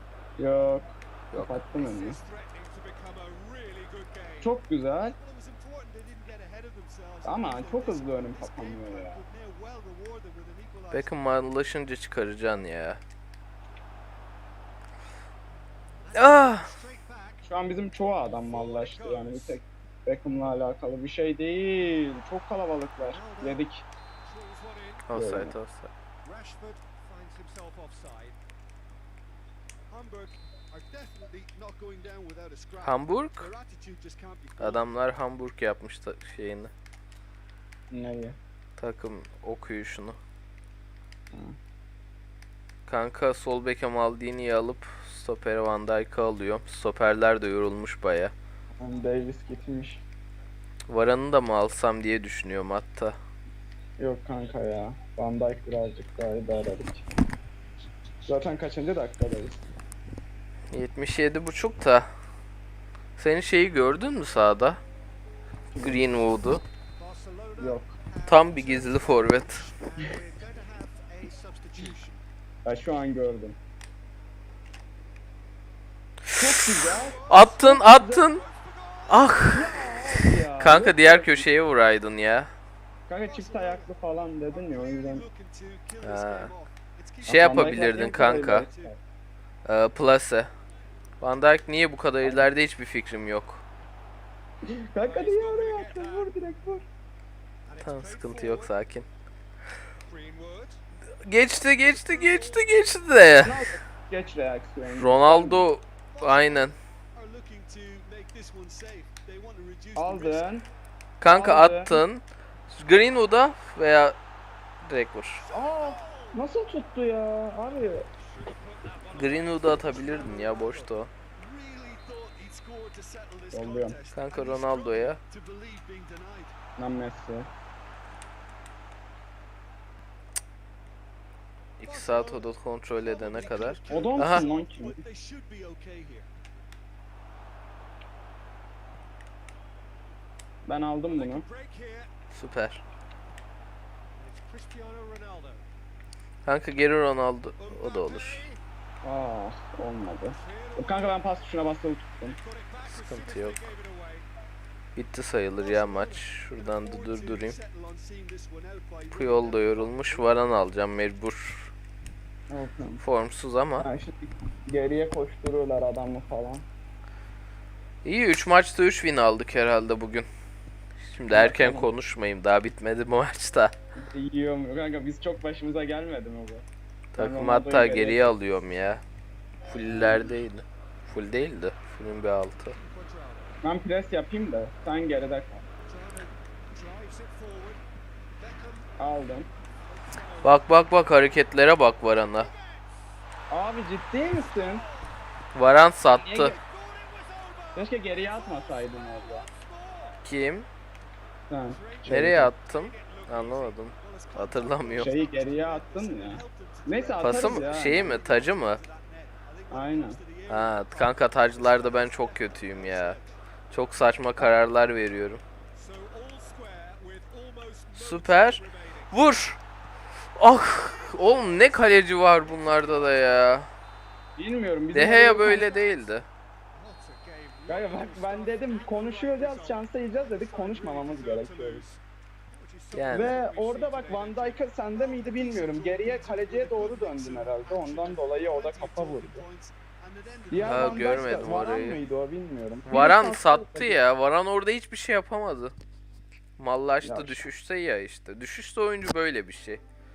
Yok. Yok. Kapattım önünü. This is Ama çok hızlı önüm kapanıyor ya. Beckham anlaşınca çıkaracaksın ya. Ah. Şu an bizim çoğu adam mallaştı yani bir tek Beckham'la alakalı bir şey değil. Çok kalabalıklar. Yedik. Offside offside. Rashford finds himself offside. Hamburg. Hamburg? Adamlar Hamburg yapmış da şeyini. Neyi? Takım okuyuşunu. Hı. Kanka sol beke Maldini'yi alıp stopere Van Dijk'ı alıyorum. Stoperler de yorulmuş baya. Davis gitmiş. Varan'ı da mı alsam diye düşünüyorum hatta. Yok kanka ya. Van Dijk birazcık daha idare edik. Zaten kaçıncı dakikadayız? 77 buçuk da. Senin şeyi gördün mü sahada? Greenwood'u. Yok. Tam bir gizli forvet. Ben şu an gördüm. Çok güzel. Attın attın. Ah. Ya, Kanka diğer köşeye vuraydın ya. Kanka çift ayaklı falan dedin ya o yüzden. Ha. Şey yapabilirdin kanka. ileride. Ee, Plase. Van Dijk niye bu kadar ileride hiçbir fikrim yok. Kanka niye oraya attın? Vur direkt vur. Tamam sıkıntı yok sakin. Geçti geçti geçti geçti de. Geç reaksiyon. Ronaldo aynen. Aldın. Kanka Aldı. attın. Greenwood'a veya direkt vur. Aa nasıl tuttu ya abi? Greenwood'a atabilirdin ya boştu o. Yolluyorum. Kanka Ronaldo'ya. Lan Messi. 2 saat oda kontrol edene kadar. O da Aha. mısın lan kim? Ben aldım bunu. Süper. Kanka geri Ronaldo o da olur. Aa olmadı. Kanka ben pas tuşuna basılı tuttum. Sıkıntı yok. Bitti sayılır ya maç. Şuradan da durdurayım. Puyol da yorulmuş. Varan alacağım mecbur. Olsun. Formsuz ama. Ha şimdi geriye koşturuyorlar adamı falan. İyi 3 maçta 3 win aldık herhalde bugün. Şimdi erken Bakalım. konuşmayayım. Daha bitmedi bu maçta. Yiyor mu? Kanka biz çok başımıza gelmedi mi bu? Takım hatta geriye- alıyorum ya. Fullerdeydi. Full değildi. Full'ün bir altı. Ben pres yapayım da sen geride kal. Aldım. Bak bak bak hareketlere bak Varan'a. Abi ciddi misin? Varan Niye sattı. ge- Keşke geriye atmasaydın orada. Kim? Sen. Nereye attım? Anlamadım. Hatırlamıyorum. Şeyi geriye attın ya. Neyse atarız Pası ya. mı? Şeyi mi? Tacı mı? Aynen. Ha, kanka taclarda ben çok kötüyüm ya. Çok saçma kararlar veriyorum. Süper. Vur! Ah! Oğlum ne kaleci var bunlarda da ya. Bilmiyorum. orada- böyle değildi. What a game. Kanka bak ben dedim konuşuyacağız şansa yiyeceğiz dedik konuşmamamız gerekiyor. Yani Ve orada bak Van Dijk'a sende miydi bilmiyorum. Geriye kaleciye doğru döndün herhalde. Ondan dolayı o da kafa vurdu. Diğer Ha, Van Dijk de- görmedim Varan orayı. mıydı o bilmiyorum. Varan sattı ya. Varan orada hiçbir şey yapamadı. Mallaştı Ya. düşüşte ya işte. Düşüşte oyuncu böyle bir şey.